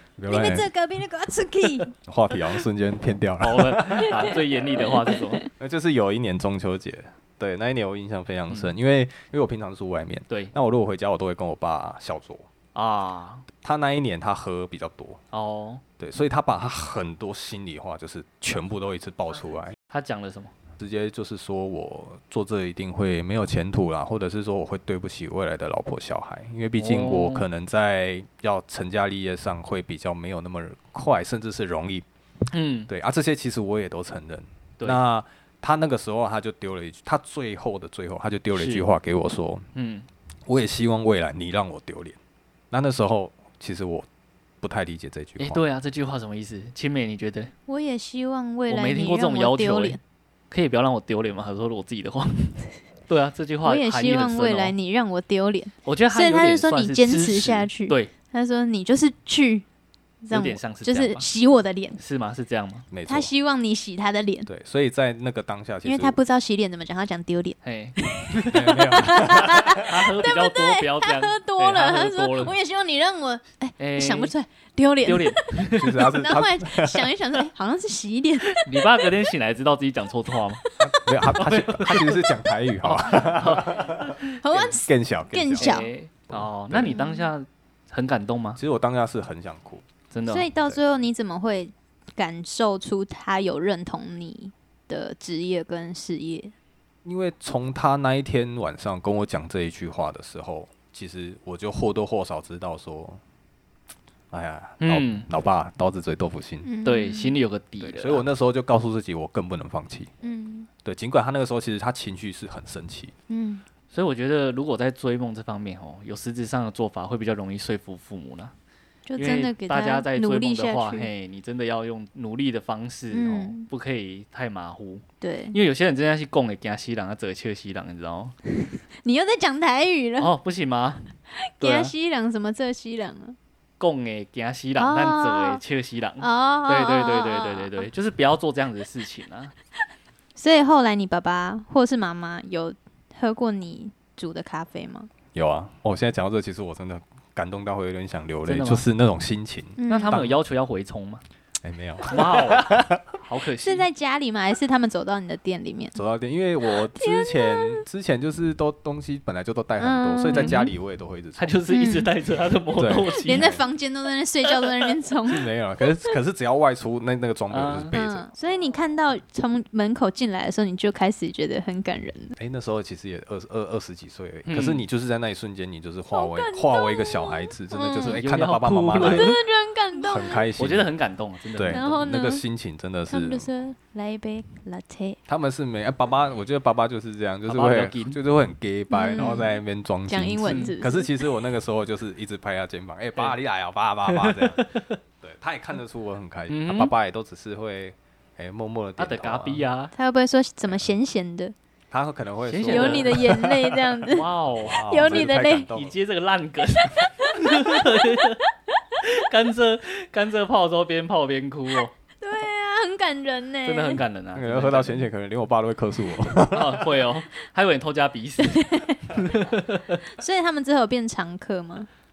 你跟这隔壁那个出去， 话题好像瞬间偏掉了。好了，啊，最严厉的话是什么？ 那就是有一年中秋节，对那一年我印象非常深，因为因为我平常住外面，对那我如果回家，我都会跟我爸小酌。啊，他那一年他喝比较多，哦，对，所以他把他很多心里话就是全部都一次爆出来，他讲了什么？直接就是说我做这一定会没有前途啦，或者是说我会对不起未来的老婆小孩，因为毕竟我哦可能在要成家立业上会比较没有那么快，甚至是容易。嗯，对啊，这些其实我也都承认。对那他那个时候他就丢了一句，他最后的最后他就丢了一是句话给我说，嗯，我也希望未来你让我丢脸。那那时候其实我不太理解这句话。哎，对啊，这句话什么意思？青美，你觉得？我也希望未我来没听你过这让种要我求丢欸、脸，可以不要让我丢脸吗？还是说我自己的话？ 对啊，这句话我也含义希很望深未哦来你让我丢脸。我觉得他所以有他是点说算你是坚支持下持去对，他说你就是去有让点我，像是就这样是吧洗我的脸，是吗？是这样吗？没错他，希望你洗他的脸，对，所以在那个当下，其因实为他不知道洗脸怎么讲，他讲丢 脸。嘿，没有没 有他喝比较多，不要这样，喝多了，哎对他喝说多了我也希望你让我哎，想不出来丢脸，丢脸。其实 他是然后后他来 想一想说，哎，好像是洗脸，你爸隔天醒来知道自己讲错 话吗？没有他他是他其实是讲台语，好吧，好像更小更小哎哦，那你当下很感动吗其？实我当下是很想哭，真的哦所以到最后你怎么会感受出他有认同你的职业跟事业？因为从他那一天晚上跟我讲这一句话的时候，其实我就或多或少知道说，哎呀，老、嗯老爸刀子嘴豆腐心，嗯对，心里有个底对，了。所以我那时候就告诉自己，我更不能放弃。嗯对，尽管他那个时候其实他情绪是很生气，嗯，所以我觉得，如果在追梦这方面哦，有实质上的做法，会比较容易说服父母啦。就因真的为给大家在努追力梦的下话，去，嘿，你真的要用努力的方式哦嗯，不可以太马虎。对因为有些人真的是供给加西郎，他折切西郎，你知道吗？你又在讲台语了，哦，不行吗？给对他啊，西凉什么这西凉啊？供给加西哦郎，但折的切西郎。哦，嗯对对哦对对对哦对。哦哦对，就是不要做这样子的事情啊。所以后来你爸爸或是妈妈有喝过你煮的咖啡吗？有啊，我、现在讲到这，其实我真的感动到会有点想流泪真，的吗就是那种心情。 那他嗯们有要求要回冲吗？哎、没有哇哦，好可惜。是在家里吗？还是他们走到你的店里面？走到店，因为我之 前之前就是都东西本来就都带很多，嗯所以在家里我也都会一直他冲。就是一直带着他的磨豆机，啊连在房间都在那睡觉，都在那边冲。是没有啊，可是可是只要外出，那那个装备我就是背着。嗯，所以你看到从门口进来的时候，你就开始觉得很感人了。哎、那时候其实也二十二二十几岁而已，嗯可是你就是在那一瞬间，你就是化好为感动化为一个小孩子，真的就是嗯哎、又看到要爸爸妈妈哭 了来，真就很感动很开心。我觉得嗯很感动，啊真的。对，然后呢那个心情真的，他们就是说来一杯 latte，他们是没、哎爸爸，我觉得爸爸就是这样，就是爸爸比较会硬就是会很 gay 白、嗯然后在那边装矜持讲英文字。可是其实我那个时候就是一直拍他肩膀，哎、爸你来啊，爸爸 爸这样。对，他也看得出我很开嗯心，他爸爸也都只是会哎、默默的他点的头、嘎逼啊，啊，他会不会说怎么咸咸的，他可能会闲说闲有你的眼泪这样 子？哇哦，哇有这你个的太泪感动你了接这个烂 梗，甘蔗甘蔗泡之后边泡边哭哦，对啊，很感人呢。真的很感人啊！那个喝到浅钱浅，可能连我爸都会克诉我。会哦，还有点偷 加鼻屎，所以他们之后有变常客吗？